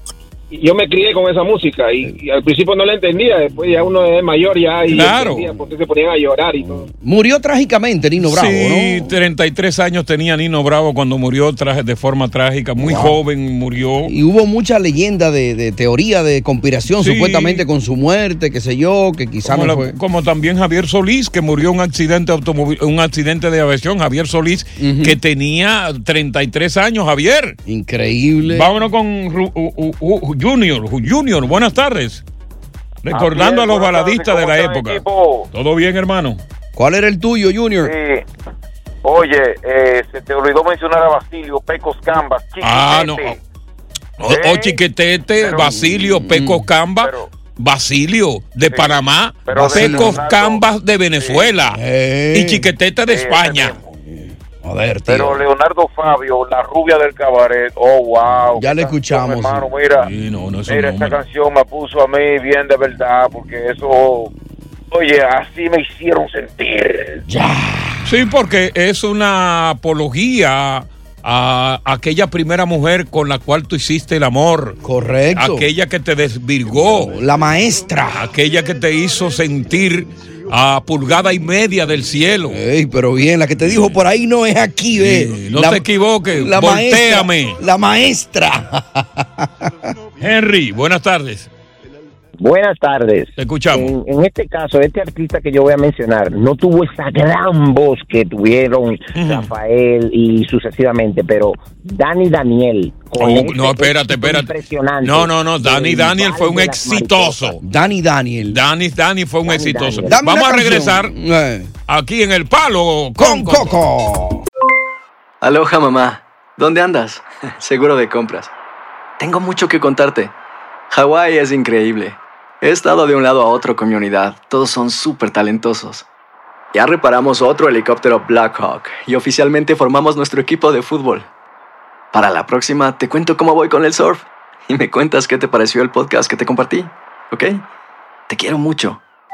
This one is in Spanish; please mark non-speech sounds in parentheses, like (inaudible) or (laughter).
Y yo me crié con esa música y, y al principio no la entendía, después ya uno es mayor ya y Claro. entendía por qué se ponían a llorar y todo. Murió trágicamente Nino Bravo, sí, 33 años tenía Nino Bravo cuando murió tra- de forma trágica, muy Wow. joven murió. ¿no? Y hubo mucha leyenda de, de teoría de conspiración, Sí. supuestamente con su muerte, qué sé yo, que quizá Como, no la- fue. como también Javier Solís, que murió en un accidente automóvil, un accidente de aviación, Javier Solís, que tenía 33 años, Javier. Increíble. Vámonos con Ru- U- U- U- Junior, Ju- Junior, buenas tardes. Recordando Así es, a los buenas tardes, baladistas de ¿cómo la está mi época. equipo? ¿Todo bien, hermano? ¿Cuál era el tuyo, Junior? Sí. Oye, eh, se te olvidó mencionar a Basilio, Pecos Cambas. Ah, no. O, o Chiquetete, Basilio, Pecos Camba, Basilio de Panamá, pero de Pecos Leonardo- Cambas de Venezuela y Chiquetete de España. A ver, Pero Leonardo Fabio, la rubia del cabaret, oh wow. Ya le Esa escuchamos. canción, Hermano, mira, mira esta canción me puso a mí bien de verdad, porque eso, oye, así me hicieron sentir. Sí, porque es una apología a aquella primera mujer con la cual tú hiciste el amor. Correcto. Aquella que te desvirgó. La maestra. Aquella que te hizo sentir a pulgada y media del cielo. Ey, pero bien, la que te dijo por ahí no es aquí, ve. no Eh, La- te equivoques, la maestra, volteame. la maestra. Henry, buenas tardes. Buenas tardes. escuchamos. En, en este caso, este artista que yo voy a mencionar no tuvo esa gran voz que tuvieron Rafael y sucesivamente, pero Dani Daniel. con Oh, este no, espérate, espérate. Impresionante. No, no, no. Dani El Daniel fue un Valle de las exitoso. Dani Daniel. Dani Dani fue un exitoso. Daniel. Dame Vamos una a regresar canción. Eh, aquí en el palo con Coco. Aloha mamá, ¿dónde andas? (laughs) Seguro de compras. Tengo mucho que contarte. Hawái es increíble. He estado de un lado a otro con mi unidad. Todos son súper talentosos. Ya reparamos otro helicóptero Blackhawk y oficialmente formamos nuestro equipo de fútbol. Para la próxima te cuento cómo voy con el surf y me cuentas qué te pareció el podcast que te compartí, ¿ok? Te quiero mucho.